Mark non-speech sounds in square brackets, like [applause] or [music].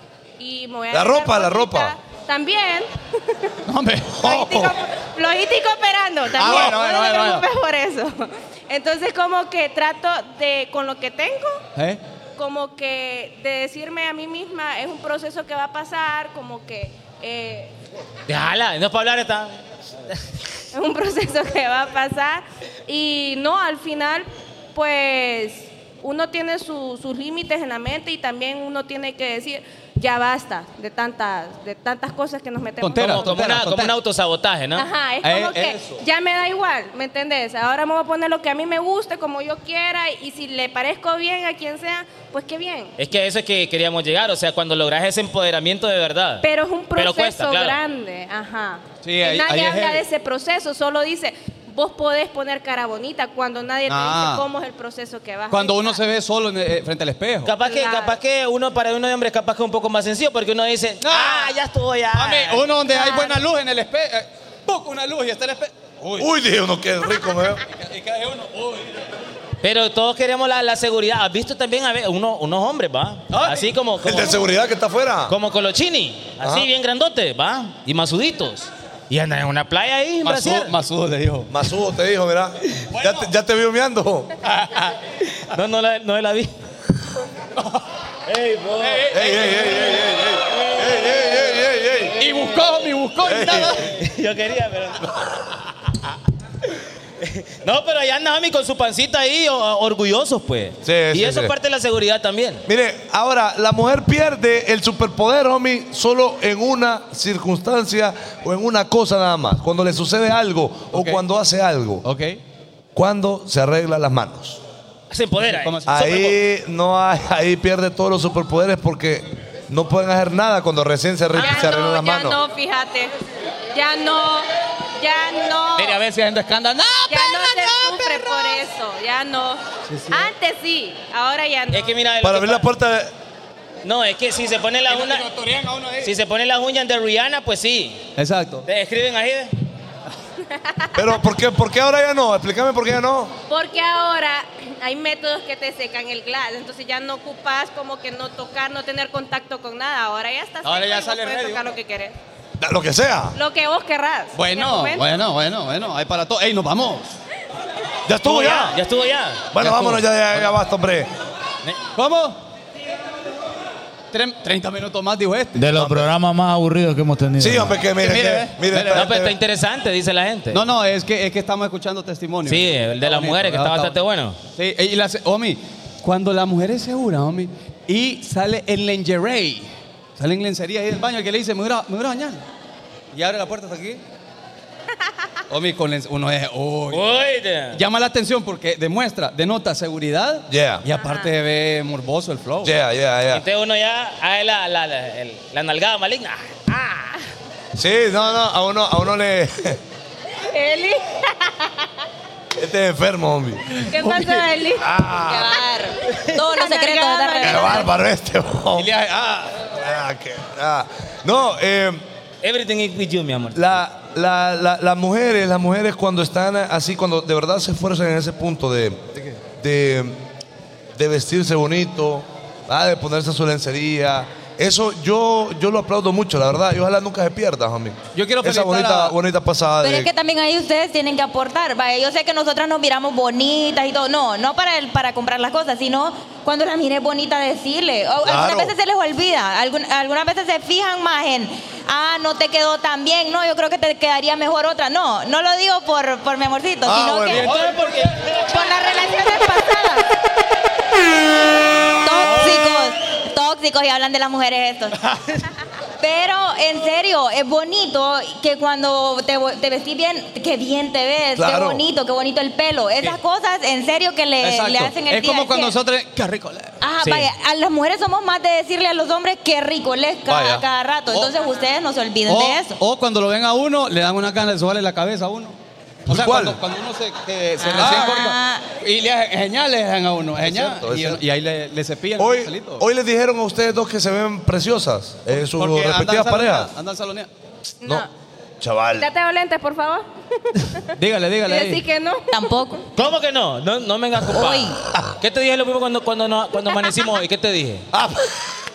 y me voy a... La poner ropa, la gordita ropa. También. No, hombre. Logística, logística operando también. Oh. Ah, bueno, bueno, no te bueno, preocupes por eso. Entonces, como que trato de, con lo que tengo, ¿Eh? como que de decirme a mí misma, es un proceso que va a pasar, como que eh, Déjala, no es para hablar esta. es un proceso que va a pasar. Y no, al final, pues uno tiene su- sus límites en la mente y también uno tiene que decir, ya basta de tantas, de tantas cosas que nos metemos. Tontera, Como, como tontera, una- como tontera. un autosabotaje, ¿no? Ajá, es Eh, como que eso. ya me da igual, ¿me entendés? Ahora me voy a poner lo que a mí me guste, como yo quiera, y si le parezco bien a quien sea, pues qué bien. Es que a eso es que queríamos llegar, o sea, cuando logras ese empoderamiento de verdad. Pero es un proceso cuesta, claro. grande, ajá. Sí, Y ahí- ahí nadie es habla heavy. de ese proceso, solo dice, vos podés poner cara bonita cuando nadie Ah. te dice cómo es el proceso que vas a Cuando uno llevar. se ve solo en- eh, frente al espejo. Capaz que, Claro. capaz que uno para uno de hombre es capaz que es un poco más sencillo porque uno dice, ah, ya estuvo ya. Mami, uno donde hay buena luz en el espejo. eh, ¡puc! una luz y está el espejo. Uy. Uy, dije uno, qué rico me veo. Y cae uno. Uy. Pero todos queremos la, la seguridad. ¿Has visto también a ver, uno- unos hombres, va? Ay. Así como, El como, de seguridad que está afuera. como Colochini, así Ajá. bien grandote, va, y masuditos. Y andan en una playa ahí, en Masú, brasier. Masú le dijo. Masudo te dijo, mira. Ya, te, ya te vi humeando. [laughs] No, no la, no la vi. Ey, ey, ey, ey, ey, ey, ey, ey, ey, ey, ey. Y buscó, me buscó y nada. Yo quería, pero. No, pero allá anda Ami con su pancita ahí, o- orgullosos, pues. Sí, y sí, eso sí. es parte de la seguridad también. Mire, ahora, la mujer pierde el superpoder, homie, solo en una circunstancia o en una cosa nada más. Cuando le sucede algo Ok. o cuando hace algo. Ok. Cuando se arregla las manos. Se empodera. ¿Cómo eh. así? Ahí no hay, ahí pierde todos los superpoderes porque no pueden hacer nada cuando recién se, arre- Ya se arreglan Ah, no, las ya manos. no, fíjate. Ya no, ya no. Mire, a ver si haciendo escándalo. ¡No, Ya no perra, se no, sufre perra! por eso, ya no. Antes sí, ahora ya no. Es que mira, lo Para que abrir la pa- puerta. No, es que si se pone las uñas. Si se pone las uñas de Rihanna, pues sí. Exacto. Te escriben ahí. ve. Pero ¿por qué, ¿por qué ahora ya no? Explícame por qué ya no. Porque ahora hay métodos que te secan el glass, entonces ya no ocupas como que no tocar, no tener contacto con nada. Ahora ya estás Ahora seco ya y vos sale puedes ready, tocar ¿no? lo que querés. Da Lo que sea. Lo que vos querrás. este Bueno, ¿Te das cuenta? bueno, bueno, bueno. Hay para todo. ¡Ey, nos vamos! Ya estuvo ya. Ya estuvo ya. Bueno, Ya estuvo. vámonos, ya, ya, ya basta, hombre. ¿Cómo? Tre- 30 minutos más, dijo este. De los programas más aburridos que hemos tenido. Sí, hombre, que mire, Mire, que, ve. mire, Mire, No, pero está espérate. interesante, dice la gente. No, no, es que, es que estamos escuchando testimonios. Sí, el de las mujeres, que está bastante bueno. Sí, y las, Omi, cuando la mujer es segura, Omi, y sale en lingerie, sale en lencería ahí del baño, el que le dice, me voy a, me voy a bañar. Y abre la puerta hasta [laughs] aquí. Omi, con lens- uno es, uy. Uy, de- Llama la atención porque demuestra, denota seguridad. Yeah. Y aparte se ve morboso el flow. Yeah, yeah, yeah. Entonces uno ya ah, la, la, la, el- la nalgada maligna. Ah. Sí, no, no, a uno, a uno le. [laughs] Este Eli, es enfermo, hombre. ¿qué pasa, Eli? Qué Ah, bárbaro. Todos los secretos de la qué realidad. bárbaro este, Y le hombre. hace, ah. Ah, qué- ah. No, eh, Everything is with you, mi amor. la- la- la- las mujeres, las mujeres cuando están así, cuando de verdad se esfuerzan en ese punto de, de, de vestirse bonito, ah, de ponerse su lencería. Eso yo, yo lo aplaudo mucho, la verdad. Y ojalá nunca se pierda, homie. Yo quiero Esa felicitar bonita, a- bonita pasada Pero de- es que también ahí ustedes tienen que aportar. Vaya, yo sé que nosotras nos miramos bonitas y todo. No, no para el, para comprar las cosas, sino cuando las mires bonita decirle. O Claro. Algunas veces se les olvida, algun- algunas veces se fijan más en, ah, no te quedó tan bien, no, yo creo que te quedaría mejor otra. No, no lo digo por, por mi amorcito, Ah, sino bueno. que Entonces, ¿por qué? por las relaciones pasadas. tóxicos, tóxicos y hablan de las mujeres estos. Pero en serio, es bonito que cuando te, vo- te vestís bien, que bien te ves, qué Claro. bonito, qué bonito el pelo. Esas cosas en serio que Eh, le, Exacto. le hacen el es día como al cuando cien. nosotros, qué rico. le- Ajá, Sí. vaya, a las mujeres somos más de decirle a los hombres qué rico les cada, Vaya. cada rato. Entonces ustedes no se olviden O, de eso. o cuando lo ven a uno, le dan una gana de sobarle la cabeza a uno. O sea, ¿Cuál? Cuando, cuando uno se, que se Ah. recién corta. Y le hacen genial, le dejan a uno. genial. cierto, es y, cierto. y ahí le, le cepillan el Hoy, pelito. hoy les dijeron a ustedes dos que se ven preciosas en sus Porque andan respectivas saloneadas, parejas. Andan saloneadas. No. Chaval. Date los lentes, por favor. [laughs] Dígale, Y dígale. ahí. así que no. Tampoco. ¿Cómo que no? No, no me vengas con paja. Uy. ¿Qué te dije lo mismo cuando, cuando, no- cuando amanecimos hoy? ¿Qué te dije? Ah,